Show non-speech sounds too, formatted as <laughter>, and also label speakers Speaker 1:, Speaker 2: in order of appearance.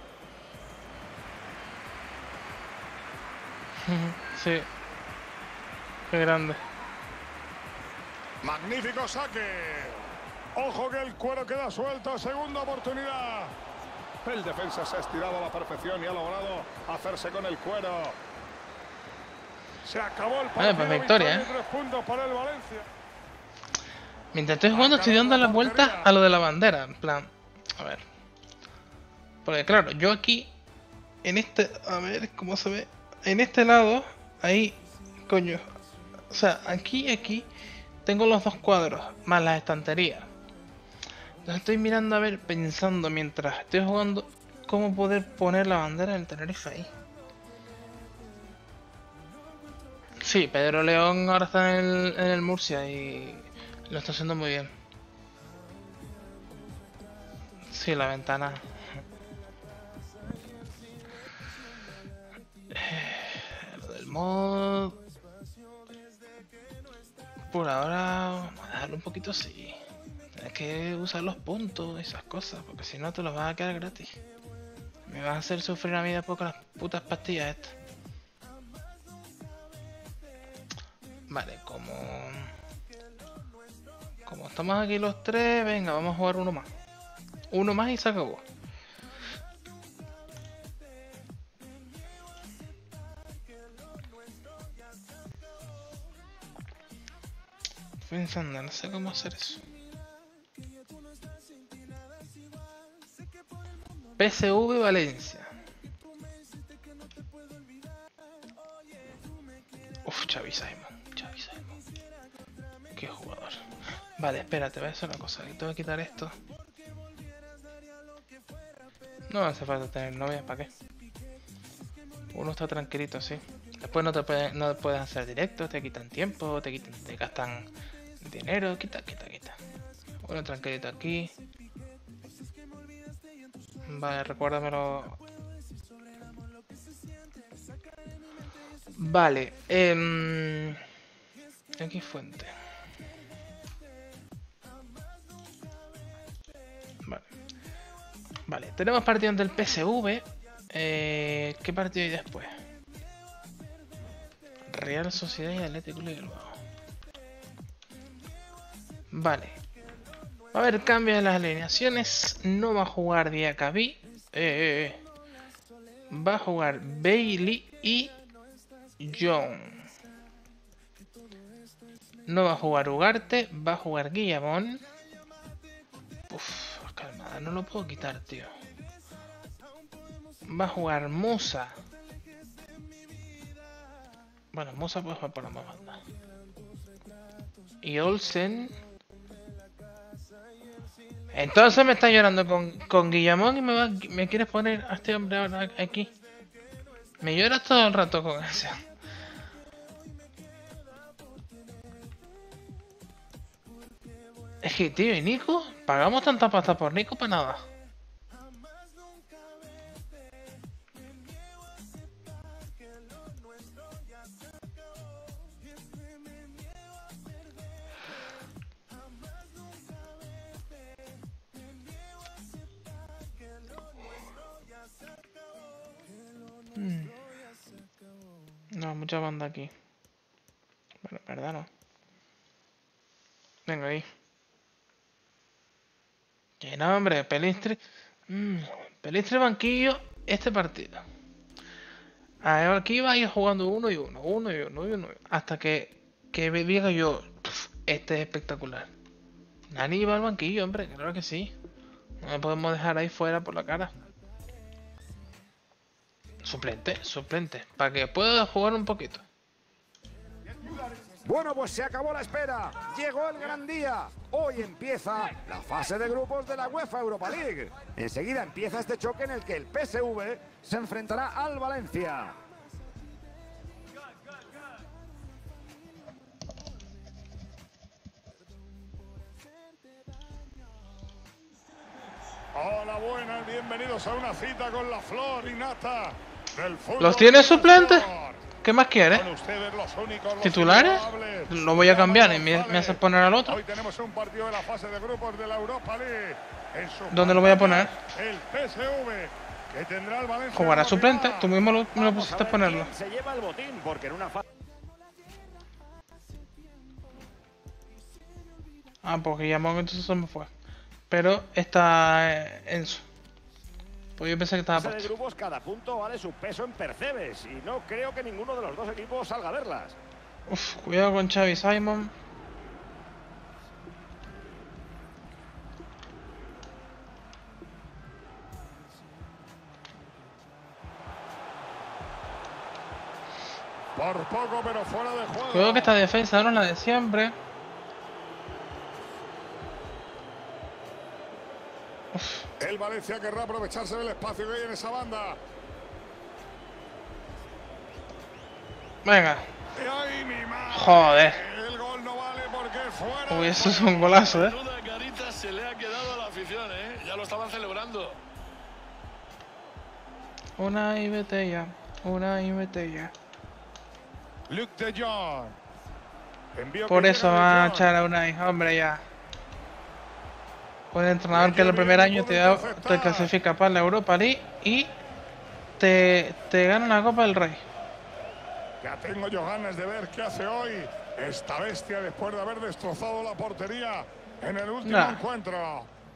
Speaker 1: <laughs>
Speaker 2: Sí. Qué grande.
Speaker 1: Magnífico saque. Ojo que el cuero queda suelto. Segunda oportunidad. El defensa se ha estirado a la perfección y ha logrado hacerse con el cuero. Se acabó el partido.
Speaker 2: pues victoria, ¿eh?
Speaker 1: y Tres puntos para el Valencia.
Speaker 2: Mientras estoy jugando estoy dando las vueltas a lo de la bandera. En plan, a ver. Porque claro, yo aquí, en este, a ver cómo se ve. En este lado, ahí, coño. O sea, aquí y aquí tengo los dos cuadros, más las estanterías. Entonces estoy mirando a ver, pensando mientras estoy jugando, cómo poder poner la bandera del Tenerife ahí. Sí, Pedro León ahora está en el, en el Murcia y lo está haciendo muy bien. Sí, la ventana. Lo del mod. Por ahora, vamos a dejarlo un poquito así. Tienes que usar los puntos y esas cosas, porque si no te los vas a quedar gratis. Me vas a hacer sufrir a mí después con las putas pastillas estas. Vale, como... Como estamos aquí los tres, venga, vamos a jugar uno más. Uno más y se acabó. Pensando, no sé cómo hacer eso. PSV Valencia. Uf, Xavi Simon, Xavi Simon. Qué jugador. Vale, espérate, voy a hacer una cosa. que Tengo que quitar esto. No hace falta tener novia, ¿para qué? Uno está tranquilito, sí. Después no te puedes, no puedes hacer directos, te quitan tiempo, te quitan, te gastan dinero, quita, quita, quita. Uno tranquilito aquí. Vale, recuérdamelo. Vale, aquí fuente. Vale. Vale, tenemos partidos del PSV. Eh, ¿Qué partido hay después? Real Sociedad y Atlético Bilbao. Vale. Va a haber cambios en las alineaciones. No va a jugar Diacabí. Eh. Va a jugar Bailey y John. No va a jugar Ugarte. Va a jugar Guillamón. Uf, calmada, no lo puedo quitar, tío. Va a jugar Musa. Bueno, Musa puede jugar por la banda. Y Olsen. Entonces me está llorando con, con Guillamón y me, va- me quieres poner a este hombre ahora aquí. Me lloras todo el rato con eso. Es que, tío, ¿y Nico? ¿Pagamos tanta pasta por Nico para nada? No, mucha banda aquí. Bueno, en verdad no. Venga ahí. Que no, hombre, Pelistri. Mm, banquillo este partido. Aquí va a ir jugando uno y uno, uno y uno y uno. Hasta que, que diga yo, "Pf, este es espectacular. Nani va al banquillo, hombre, claro que sí. No me podemos dejar ahí fuera por la cara. Suplente, suplente. Para que pueda jugar un poquito.
Speaker 3: Bueno, pues se acabó la espera. Llegó el gran día. Hoy empieza la fase de grupos de la UEFA Europa League. Enseguida empieza este choque en el que el PSV se enfrentará al Valencia.
Speaker 1: Hola, buenas, bienvenidos a una cita con la flor y nata del fútbol.
Speaker 2: ¿Los tiene suplentes? ¿Qué más
Speaker 1: los
Speaker 2: ¿Titulares? Lo voy a cambiar y me, me haces poner al otro. ¿Dónde lo voy a poner? Jugará
Speaker 1: en
Speaker 2: suplente. Tú mismo lo, me lo pusiste a ponerlo.
Speaker 3: porque
Speaker 2: Ah, pues Guillamón entonces se me fue. Pero está eh, Enzo. Pues yo pensé que estaba...
Speaker 3: De grupos, cada punto vale su peso en percebes y no creo que ninguno de los dos equipos salga a verlas.
Speaker 2: Uf, cuidado con Xavi Simon.
Speaker 1: Por poco, pero fuera de juego.
Speaker 2: Creo que esta defensa no es la de siempre. Uf.
Speaker 1: El Valencia querrá aprovecharse del espacio que hay en esa banda.
Speaker 2: Venga.
Speaker 1: ¡Ay, mi madre!
Speaker 2: Joder.
Speaker 1: El gol no vale porque fuera.
Speaker 2: Uy, eso es un golazo, eh.
Speaker 4: Carita se le ha quedado a la afición, ¿eh? Ya lo estaban celebrando.
Speaker 2: Una y botella. Una y botella.
Speaker 1: Luke de Jong. Envío
Speaker 2: Por eso van a echar a Unai, hombre, ya. Un entrenador que el primer año te, da, te clasifica para la Europa League y te, te gana la Copa del Rey.
Speaker 1: Ya tengo yo ganas de ver qué hace hoy esta bestia después de haber destrozado la portería en el último
Speaker 2: Nah.
Speaker 1: encuentro.